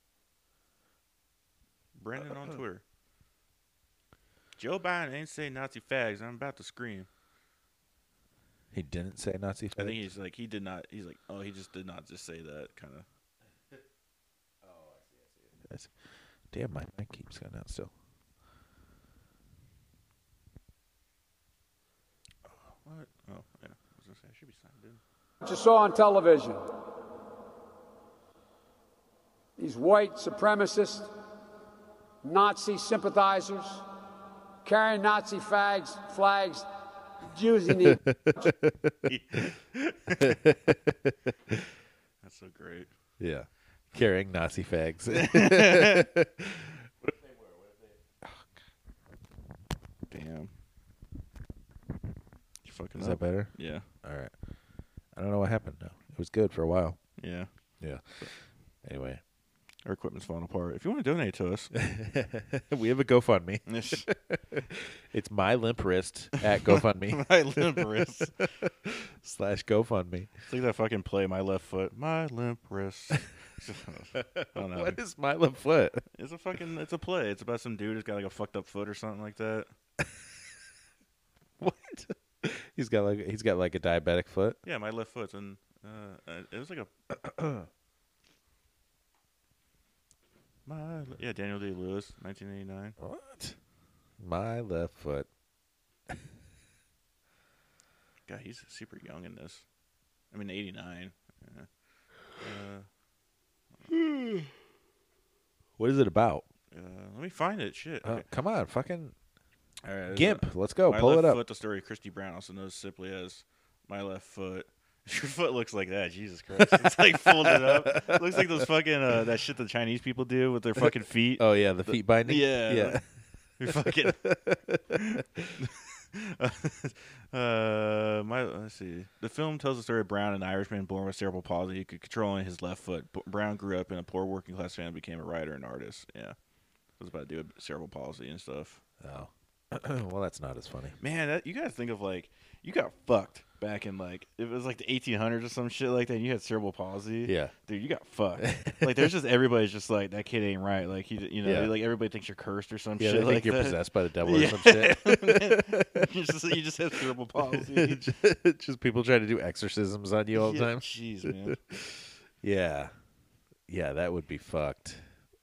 Brandon on Twitter. Uh, Joe Biden ain't say Nazi fags. I'm about to scream. He didn't say Nazi fags. I think he's like he did not. He's like oh he just did not just say that kind of. That's- Damn, my mic keeps going out still. What? Oh yeah. I was gonna say I should be signed in. What you saw on television. These white supremacists, Nazi sympathizers, carrying Nazi fags, flags, using the That's so great. Yeah. Carrying Nazi fags. Damn. You fucking Is up. that better? Yeah. All right. I don't know what happened though. It was good for a while. Yeah. Yeah. Anyway, Our equipment's falling apart. If you want to donate to us, we have a GoFundMe. my It's my limp wrist at GoFundMe limp wrist. It's slash GoFundMe. like that fucking play. My left foot. My limp wrist. I don't know. What is my limp foot? It's a fucking. It's a play. It's about some dude who's got like a fucked up foot or something like that. What? He's got like he's got like a diabetic foot. Yeah, my left foot's and uh, uh, it was like a. my le- yeah, Daniel Day Lewis, 1989. What? My left foot. God, he's super young in this. I mean, 89. Yeah. Uh, What is it about? uh, let me find it. Shit. Uh, Okay. come on, fucking All right, there's Gimp. a- Let's go. my Pull left it up. foot. The story of Christy Brown, also known simply as my left foot. Your foot looks like that. Jesus Christ! It's like folded up. looks like those fucking uh, that shit the Chinese people do with their fucking feet. Oh yeah, the feet binding. Yeah. Yeah. You're fucking. uh, my let's see. The film tells the story of Brown, an Irishman born with cerebral palsy, who could control only his left foot. B- Brown grew up in a poor working class family, became a writer and artist. Yeah, was about to do with cerebral palsy and stuff. Oh. well, that's not as funny. Man, that, you gotta think of like you got fucked back in like it was like the 1800s or some shit like that. And you had cerebral palsy. Yeah. dude, you got fucked. like there's just everybody's just like that kid ain't right. Like he, you know, Yeah. like everybody thinks you're cursed or some Yeah, shit. they think like you're that. possessed by the devil or Yeah. some shit. you just you just have cerebral palsy. just people try to do exorcisms on you all the Yeah, time. Jeez, man. Yeah, yeah, that would be fucked.